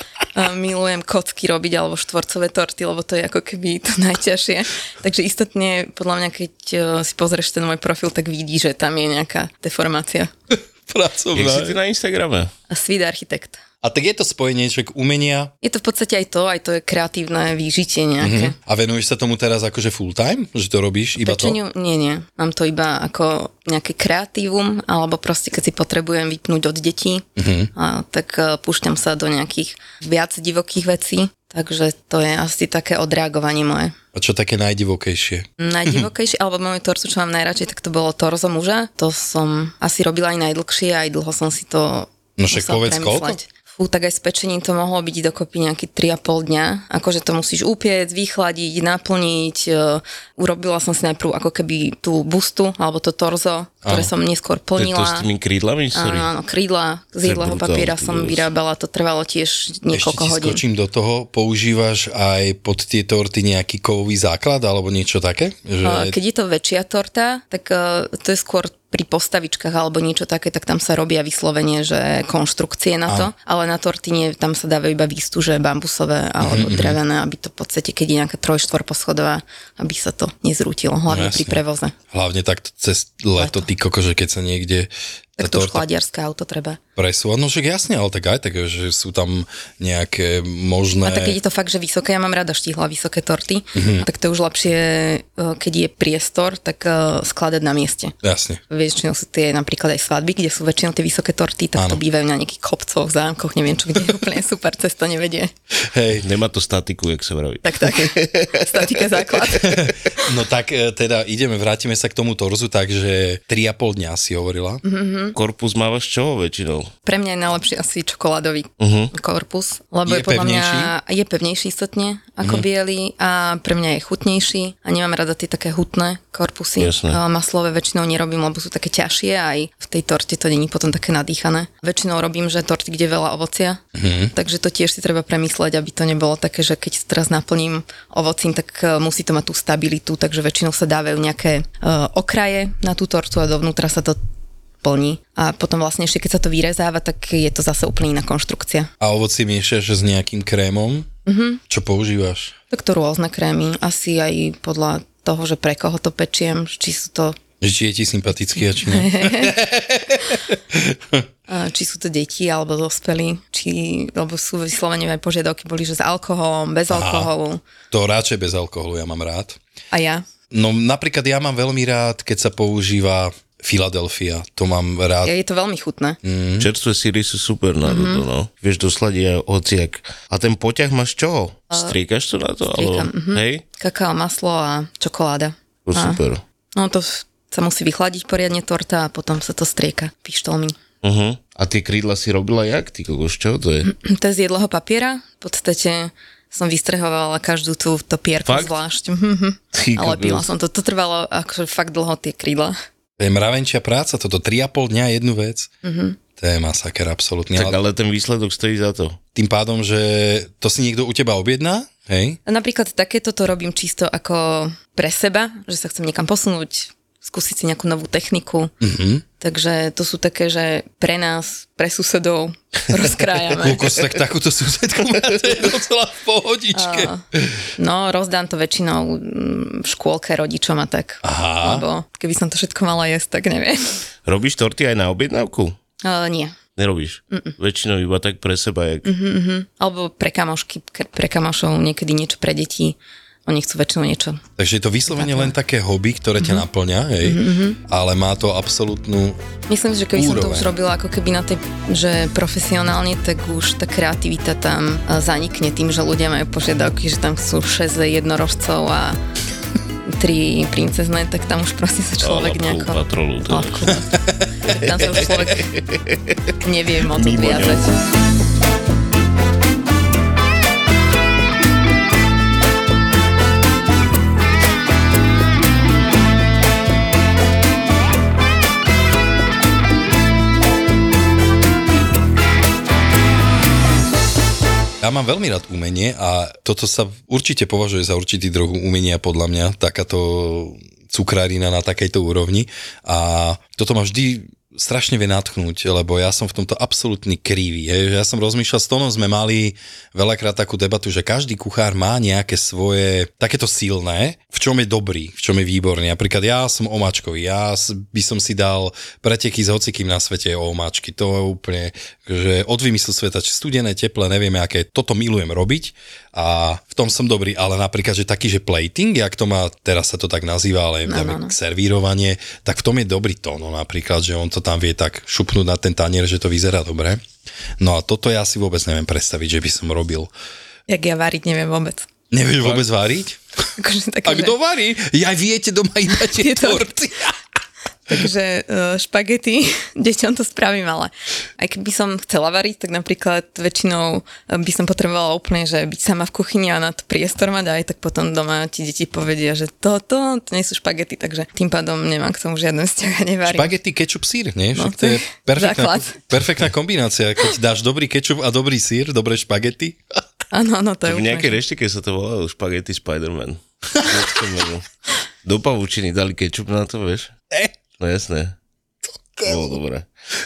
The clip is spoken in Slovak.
A milujem kocky robiť alebo štvorcové torty, lebo to je ako keby to najťažšie. Takže istotne, podľa mňa, keď eh, si pozrieš ten môj profil, tak vidí, že tam je nejaká deformácia. Jak No. si ty na pracovná. Instagrame? A Sweet architekt. A tak je to spojenie človek umenia Je to v podstate aj to, aj to je kreatívne výžitie nejaké. hm? a venuješ sa tomu teraz akože full time, že to robíš iba to? Pečeniu? Nie, nie. Mám to iba ako nejaké kreatívum, alebo proste keď si potrebujem vypnúť od detí, Mhm. uh-huh. a, tak e, púšťam sa do nejakých viac divokých vecí. Takže to je asi také odreagovanie moje. A čo také najdivokejšie? Mhm. Najdivokejšie, alebo moju torcu, čo mám najradšej, tak to bolo torzo muža. To som asi robila aj najdlhšie, aj dlho som si to No však musela povedz, premyslať. Fú, tak aj s pečením to mohlo byť dokopy nejaký 3,5 dňa. Akože to musíš upiec, vychladiť, naplniť. e, Urobila som si najprv ako keby tú bustu, alebo to torzo, ktoré Áno. som neskôr To je to s plnila. tými krídlami? Sorry. Áno, áno, krídla To je z jedlého brutál, papiera ty som kokos. vyrábala, to trvalo tiež niekoľko Ešte ti hodín. skočím do toho, používaš aj pod tie torty nejaký kovový základ alebo niečo také? A Že... Keď je to väčšia torta, tak eh, to je skôr pri postavičkách alebo niečo také, tak tam sa robia vyslovene, že konštrukcie na to, ale na torty nie, tam sa dávajú iba výstu, že bambusové Mhm, alebo drevené, aby to v podstate, keď je nejaká trojštvor poschodová, aby sa to nezrútilo, hlavne No, pri jasne. prevoze. Hlavne tak cez leto, ty koko, že keď sa niekde tá Tak to už torta chladiarské auto treba. presúva. No však jasne, ale tak aj tak, že sú tam nejaké možné... A tak keď je to fakt, že vysoké, ja mám rada štihla vysoké torty, Mhm. tak to je už lepšie, eh, keď je priestor, tak eh, skladať na mieste. Jasne. väčšinou sú tie napríklad aj svadby, kde sú väčšinou tie vysoké torty, tak Áno. to bývajú na nejakých kopcoch, zámkoch, neviem čo, kde je úplne super, cesta nevedie. Hej, Nemá to statiku, jak sa vraví. Tak, tak, statika základ. no tak e, teda ideme, vrátime sa k tomu torzu, takže 3,5 dňa si hovorila. Korpus mávaš čoho väčšinou? Pre mňa je najlepší asi čokoládový uh-huh. korpus, Mhm. Je lebo je, je podľa mňa pevnejší? je pevnejší istotne ako uh-huh. biely a pre mňa je chutnejší a nemám rada tie také hutné korpusy. Jasné. A Maslové väčšinou nerobím, lebo sú také ťažšie a aj v tej torte to není potom také nadýchané. Väčšinou robím, že torty, kde je veľa ovocia, uh-huh. takže to tiež si treba premyslieť, aby to nebolo také, že keď teraz naplním ovocím, tak eh, musí to mať tú stabilitu, takže väčšinou sa dávajú nejaké eh, okraje na tú tortu a dovnútra sa to plní. A potom vlastne ešte, keď sa to vyrezáva, tak je to zase úplne iná konštrukcia. A ovoci miešaš s nejakým krémom, čo používaš? Tak to rôzne krémy, asi aj podľa toho, že pre koho to pečiem, či sú to, Že či je ti sympatický a či nie. eh, či sú to deti alebo dospelí, či, lebo sú vyslovene aj požiadavky boli, že s alkoholom, bez alkoholu. To radšej bez alkoholu ja mám rád. A ja? No napríklad ja mám veľmi rád, keď sa používa Philadelphia, to mám rád. Je to veľmi chutné. Mm. Čerstvé síry sú super na mm-hmm. toto, no. Vieš, dosladia hociak. A ten poťah máš čoho? Striekaš to na to? striekam, mm-hmm. Hej? Kakao, maslo a čokoláda. To super. No to s- sa musí vychladiť poriadne torta a potom sa to strieka pištolmi. Uh-huh. A tie krídla si robila jak, ty kokos, čo to je? To je z jedlého papiera. V podstate som vystrehovala každú tú topierku Fakt? zvlášť. Mhm. Ty A lepila som to. To trvalo akože fakt dlho tie krídla. To je mravenčia práca, toto 3,5 dňa jednu vec. Mm-hmm. To je masaker, absolútne. Tak Ale ale ten výsledok stojí za to. tým pádom, že to si niekto u teba objedná, hej? A Napríklad takéto to robím čisto ako pre seba, že sa chcem niekam posunúť, skúsiť si nejakú novú techniku. Mm-hmm. Takže to sú také, že pre nás, pre susedov rozkrájame. Lukos, tak takúto susedku máte je docela v pohodičke. No, rozdám to väčšinou mm, v škôlke rodičom a tak. Aha. Lebo keby som to všetko mala jesť, tak neviem. Robíš torty aj na objednávku? Ale nie. Nerobíš. Mm-mm. Väčšinou iba tak pre seba. Jak... Mm-hmm. Alebo pre kamošky, k- pre kamošov, niekedy niečo pre deti. Oni chcú väčšinou niečo. Takže je to vyslovene len také hobby, ktoré ťa naplňa, hej? Ale má to absolútnu... Myslím, že keby som to Úroveň. už robila ako keby na tej, že profesionálne, tak už tá kreativita tam eh, zanikne tým, že ľudia majú požiadavky, že tam sú 6 jednorožcov a tri princezné, tak tam už proste sa človek nejako... Patrolu, teda. Lávku. Tam sa už človek nevie moc Mimo ňou. odviazať. Ja mám veľmi rád umenie a toto sa určite považuje za určitý druh umenia podľa mňa, takáto cukrárina na takejto úrovni a toto ma vždy strašne vie natchnúť, lebo ja som v tomto absolútny krivý. Hej. Ja som rozmýšľal, s Tonom sme mali veľakrát takú debatu, že každý kuchár má nejaké svoje, takéto silné, v čom je dobrý, v čom je výborný. Napríklad ja som omáčkový, ja s- by som si dal preteky s hocikým na svete o omáčky. To je úplne, že od vymyslu sveta, či studené, teplé, nevieme aké, toto milujem robiť a v tom som dobrý, ale napríklad, že taký, že plating, jak to má, teraz sa to tak nazýva, ale Áno, dáme k servírovanie, tak v tom je dobrý tón, no napríklad, že on to tam vie tak šupnúť na ten tanier, že to vyzerá dobre. No a toto ja si vôbec neviem predstaviť, že by som robil. Jak ja variť neviem vôbec. Nevieš vôbec váriť? Akože také, A kto varí? Ja viete doma ináte Je to- torty. Takže uh, špagety deťom to spravím, ale aj keby som chcela variť, tak napríklad väčšinou eh, by som potrebovala úplne, že byť sama v kuchyni a na to priestor mať aj tak potom doma ti deti povedia, že toto, to nie sú špagety, takže tým pádom nemám k tomu žiadny vzťah a nevarím. Špagety, kečup, sír, nie? No, Však to je to je perfektná, základ. perfektná kombinácia, keď dáš dobrý kečup a dobrý sír, dobré špagety. Áno, áno, to je V úplne. nejakej reštike sa to volalo špagety Spider-Man. Vždycky menu. Do pavučiny dali kečup na to, vieš? No jasné. Bolo dobré.